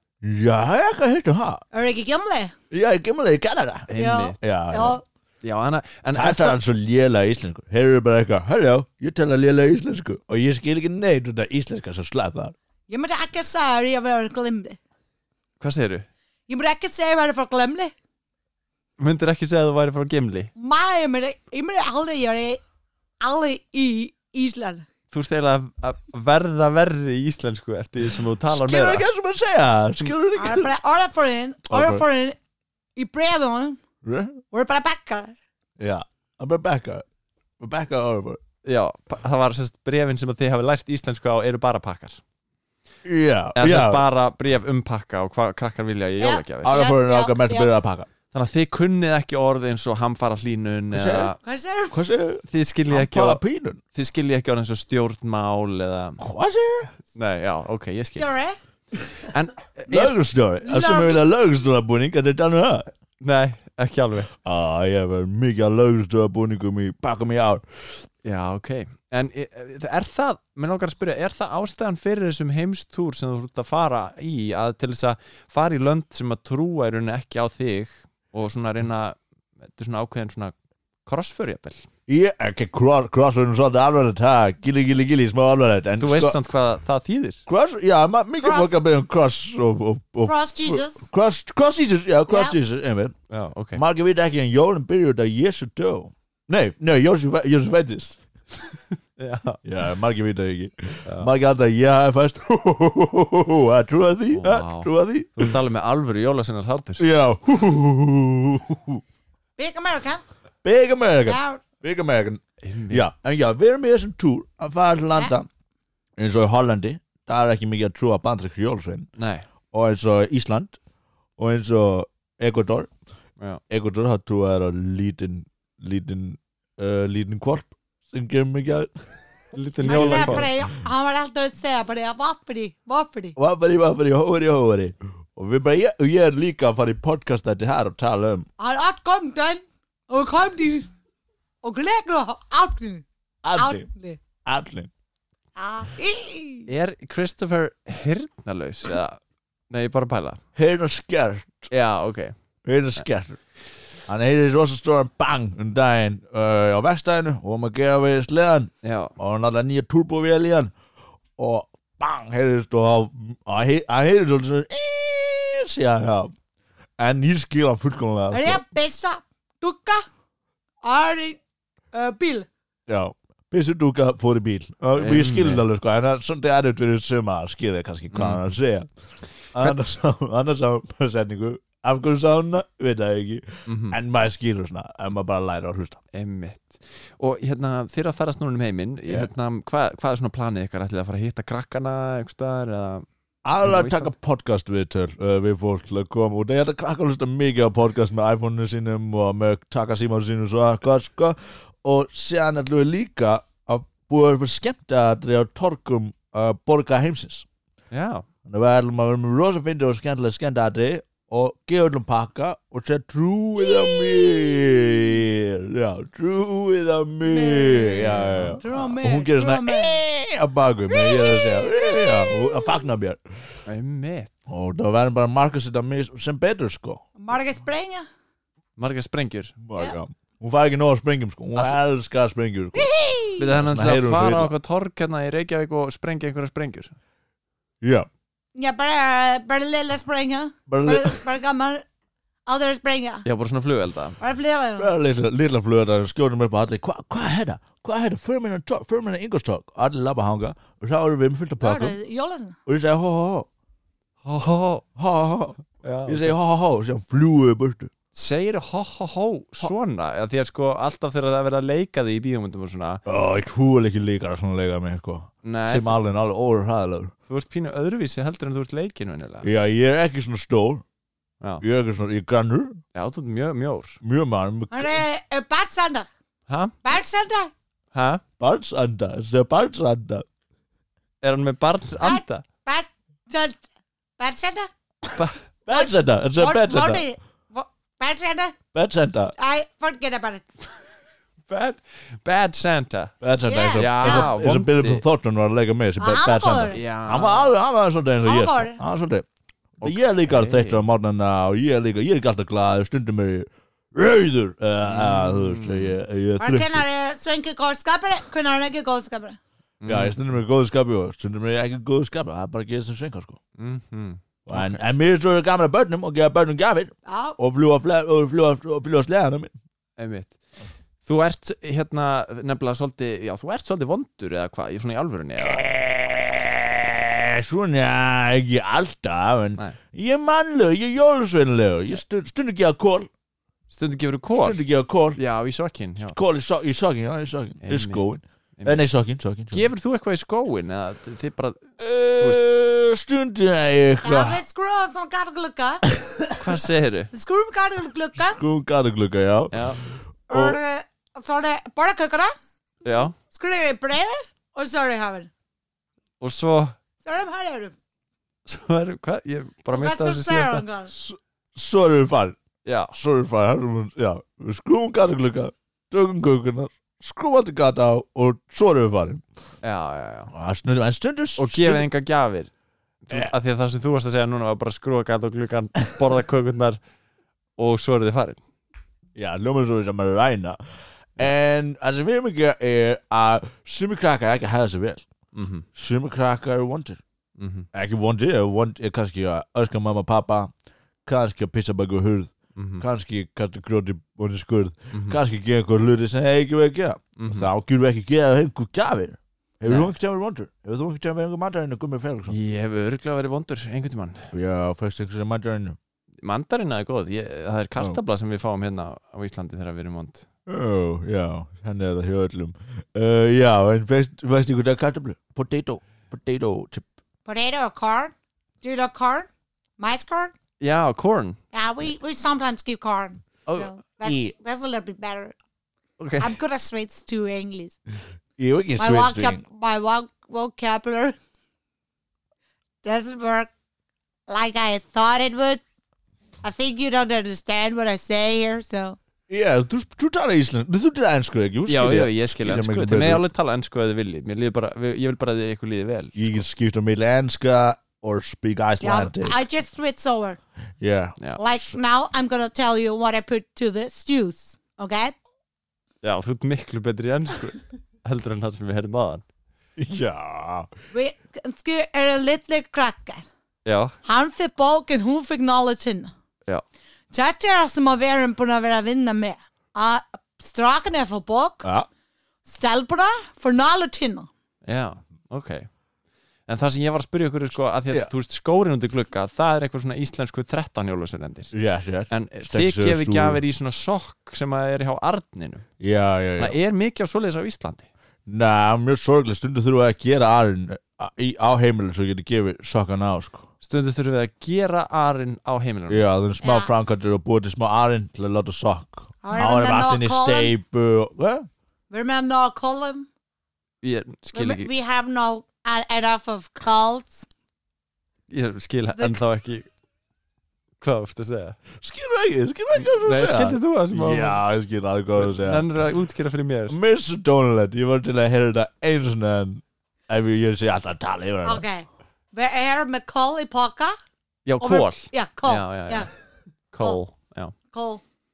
Já, ég hvað heitir það? Erum við ekki gömli? Já, ég kemur það í Kanada Einmitt, Já, Já, já já, hann að en Það er talar hann svo léla íslensku Heyrðu bara eitthvað, hello, ég tala léla íslensku Og ég skil ekki neitt út af íslenska svo slapp það Ég myndi ekki að segja að ég verið glimli Hvað segirðu? Ég myndi ekki að segja að ég verið frá glimli Myndir ekki segja að þú væri frá Gimli? Mæ, ég myndi Ég myndi aldrei Ég er alveg í Ísland Þú ert eiginlega að- að verða verri í íslensku eftir því sem þú talar Skilur meira ekki það sem hann segja Skilur Það ekki er bara orðaforinn Orðaforinn Orðaforinn. Í brefunum Re- Voru bara bakkar Já, hann bara bekka Bekka Oliver Já, pa- það var sérst brefin sem að þið hafi lært íslensku á eru bara pakkar Já, Eða já sérst bara bref um pakka og hvað krakkar vilja í Já. jólagjafi Oliver er Já, okkar já. með að byrja að pakka Þannig að þið kunnið ekki orð eins og hamfara hlínun Hvað eða Hvað segir Hvað segir? þið skiljið Hann ekki, tala orð- pínun þið skiljið ekki orð eins og stjórnmál eða Hvað segir? Nei, já, ok, ég skil Gjörri? En, eh, Lögustjóri Það sem er Lög- vilja lögustjóra búning Þetta er þannig það nei, ekki alveg Ah, Á, ég hef verið mikið að lögustjóra búningum í Pakkum í ár Já, ok En e- e- er það, mér langar að spyrja, er það ástæðan fyrir þessum heimstúr sem þú ert að fara í að til þess að fara í lönd sem að trúa í rauninni ekki á þig og svona reyna, þetta er svona ákveðin svona crossfurjabel. Ég, ekki, cross, cross er nú svolítið alvarlegt, ha, gili, gili, gili, smá alvarlegt En Þú veist samt hvað það þýðir. Cross, já, ma- mikið Cross. fólk að byrja um cross og, og, og Cross Jesus Cross, cross Jesus, já, cross Já. eh, Jesus, einmitt Já, ok. Margir vita ekki en jólinn byrjuðu þetta Jésu dó Nei, nei, Jósef Jósef fættist Já, Já, margir vita ekki Já. Margir alltaf, já, ég fæst Það trúa því, það Vá. trúa því þú ert alveg með alvöru jólasinnar hlátur. Já Big Big American American Já, Big American Já, en já, við erum í þessum túr að fara til landa eins og í Hollandi það er ekki mikið að trúa bandrækki jólsvein Nei, og eins og Ísland og eins og Ecuador já, Ecuador það trúa er á lítinn lítinn uh, lítinn kvarp sem gefur mikið að lítinn hann segja bara jólakvár. Hann var alltaf að segja bara Vaffri, vaffri Vaffari, vaffari, hófari, hófari Og við bara, ég, og ég er líka að fara í podcast þetta her og tala um Hann átt kom den Og kom til Og glegur átni Allir, Átni allir Átni Er Christopher hirnalaus? Já, nei, ég er bara að pæla. Hérna skert, Já, ok. hérna skert Hann heyrði rosa stóran bang um daginn uh, á vestæðinu og um að gefa við sleðan Já, og hann alltaf nýja turbovél í hann og bang, heyrðist og hann- hann hey- hann heyrðist og svona "Eeeeeeeeeeeeeeeeeeeeeeeeeeeeeeeeeeeeeeeeeeeeeeeeeeeeeeeeeeeeeeeee, síðan já en ég skil hann fullkomlega sko. Repesa Dukka Ari uh, Bíl já, pissudúka fór í bíl og ég skil Einmitt. þetta alveg sko en það er svolítið erfitt fyrir suma að skilja kannski hvað hann er að segja annars á, annars á setningu af hverju sá hann það, veit það ekki Mhm. Mm. en maður skilur svona, en maður bara læra að hlusta Einmitt. Og hérna, þeirra að ferast núna um heiminn, Já. hérna, hvað, hvað er svona planið ykkar? Ætlið þið að fara að hitta krakkana einhvers staðar eða... aðra Á að taka podcast við töl uh, við fólk til að koma út ég ætla að krakka að hlusta mikið á podcast með iPhone-inu sínum og með taka símanu sínum svo hvað sko og séðan ætlum við líka að búa upp skemmt að það á torkum uh, borga heimsins Já, Þannig að við ætlum að vera með rosa fyndi og skemmtilega skemmtadri og gefa öllum pakka og segja trúið á mér já, trúið á mér já, já, já Trú á og mig hún gerir trú á svona mig. "Eh", á bakum en ég er að segja "Eh", já, og að fagna mér einmitt. og það verður bara markaðsett að mig sem betur sko Marga sprenga Margar sprengjur. Marga. hún fær ekki nóg að sprengjum sko hún elskar sprengjur sko Við það hann Svona að heyrum svo fara á illa. okkur torg hérna í Reykjavík og sprengja einhverja sprengjur. já, Já, bara, bara lilla sprenga bara Bara, li- bara gammal Aldrei sprenga Já, bara svona flugelda. Bara flera þeirra bara litla, litla flugur að skjóðum upp og allir "Hva- hvað er þetta, hvað er þetta fyrir minna tok, fyrir minna yngustokk allir labba hanga og þá erum við með fullt af Það pakkum eru jólasinn og ég segi hó hó hó Hó, hó, hó. hó hó hó ég Já. segi hó hó hó og sér flúið burtu Segir hó, hó, hó svona, eða því að sko alltaf þegar það er verið að leika því í bíómyndum og svona, Ó, ég trúið ekki líka að svona leika mig sko nei, sem alveg alveg óræðilegur þú ert pínu öðruvísi heldur en þú ert leikinu venjulega. já, ég er ekki svona stór Já. ég er ekki svona, ég er grannur Já, þú ert mjög mjór. mjög mann, Hann er øh, er barnsanda Hæ? Barnsanda Hæ? barnsanda þetta er barnsanda Er hann með barns anda? Barnsanda Barnsanda Bedsenda, þetta er bedsenda Barnsanda Bedsenda Æ, forget about it Bad, bad Santa. Bedsenda eins og- Já, eins og- eins vondi. og Billy Thornton var að leika með þessi Hann var bedsenda góður. Já. Hann var alveg, hann var svolítið eins og Hann ég sko. var góður. Hann var svolítið Ég er líka að þreytta á morgnana og ég er líka, ég er ekki alltaf glaður, stundum er ég rauður uh, uh, Þú veist, ég, ég er Bara þreyttur hvenær er svengi góðskapari Hvenær er ekki góðskapari Já, ég stundum er í góðu skapi og stundum er ég ekki í góðu skapi Það er bara að gera sem svenka sko Mhm. En, en mér er svo gamla börnum og gefa börnum gafir Já, og fljúa, fle- og fljúa, og fljúa sleðanum Einmitt. Þú ert hérna nefnilega svolítið, já þú ert svolítið vondur eða hvað, ég svona í alvörunni eða? Eh, Svona, ekki alltaf en Nei. Ég er mannlegur, ég er jólusveinlegur Ég stund, stund ekki að kól Stundu gefur þú kól? Stund ekki að kól Já, í sokkinn, já. Kól í, so í sokkin, já, í sokkin Í Einmitt, skóin einmitt. Eh, Nei, sokkin, sokkin Gefur þú eitthvað í skóin eða þið bara, Stund eitthvað það við skrúum svona garglugga hvað segir þau? Skrúum garglugga Skúm garðuglugga, já Já, Og eh, svona borðkökuna já, Skrúum í breiði Og sorry hafinn og svo, Sorry hafinn erum svo er, hvað, ég bara Hvað mista skal þessu segja síðasta. hann góð Svo erum við farin Já, Svo erum við farin hann er- Já, við skúm garðuglugga Tökum kökunar skrúfa til gata og svo erum við farin já, já, já og það stundum, en stundum og gefið enga gjafir Þú- Eh. af því að það sem þú varst að segja núna var bara að skrúa gata og glukkan, borða kökurnar og svo eru þið farin já, ljómaður svo sem maður er að ræna en það sem við erum ekki er að sumi krakkar ekki hæða sér vel mm Mhm, -hmm. sumi krakkar eru vondir Mm -hmm. ekki vondir, eru vond er kannski að öskra mamma og pappa kannski að pissa baka hurð Mhm. kannski kannski grjóti vondir skurð kannski gera einhver hluti sem hefur ekki verið að gera Mhm. þá getum við ekki gera einhver gjafir hefur Nei. þú ekki tjáður vondur hefur þú ekki tjáður einhver mandarinn að Gummi Felixson ég hef örglega verið vondur einhvern tímann já, fyrst einhver sem mandarinn mandarina er góð, ég, það er kartabla sem við fáum hérna á Íslandi þegar við erum vond Ó, já, hann er það hjá öllum uh, Já, en veist, veist ykkur það er kartablu? Potato, potato chip Potato or corn? Do you like corn? Mice corn? já, corn Yeah, we, we sometimes give corn. oh, so that's, yeah. that's a little bit better. okay. I'm good at Swedes too, English. Ég hef ekki My, sveist vocab- my voc- vocabulary doesn't work like I thought it would. I think you don't understand what I say here, so. Já, þú, þú tala íslensk, þú tala ennsku ekki, þú já, skilja já, ég skil skilja mig ennsku ekki þið með betur. alveg tala ennsku að þið viljið Mér líður bara, við- ég vil bara að þið ykkur líði vel Ég get skipt á milli enska or speak Yeah, Icelandic I just switch over. Já, já, Like now, I'm gonna tell you what I put to the stews, okay? já þú ert miklu betri í ennsku heldur en það sem við heyrðum aðan já Vi kanske är en liten kracka. já, er, Han fick boken, hon fick knowledgen. já, Detta är som att vara på några vinna med. Ah, Straken är för bok, Já, stelporna för knowledgen. já, ok En það sem ég var að spyrja ykkur er sko að því að Já. þú veist skórin undir glugga það er eitthvað svona íslensku 13 jólusunendir já, já En þið Stendur sig gefið sú- gjafir í svona sokk sem að er hjá Arninum Já, já, já Það er mikið á svoleiðis á Íslandi Næ, mjög sorglega, stundu þurfum við að gera arinn í- á heimilin svo getið gefið sokkana á sko Stundu þurfum við að gera arinn á heimilunum Já, það er smá Já. framkvæmdur og búið til smá arinn til að láta sokk Áður Áður en það vatnin í ná kolum. steipu og- Hva? We're med no column. Ég skil We, ekki, we have no uh, enough of cults. ég skil ennþá ekki Hvað vorstu að segja? Skilur ekki, skilur ekki hvað þú Nei, segja skildir þú það sem að Já, ég skilur alveg hvað þú segja Þannig að útskýra fyrir mér Miss Donald, ég var til að heyra þetta eins og enn Ef ég- ég sé alltaf að tala yfir hana Okay. We are Macaulay Poca. Já, og við- kól, Yeah, coal. Yeah, Yeah, yeah, yeah. kól já. coal.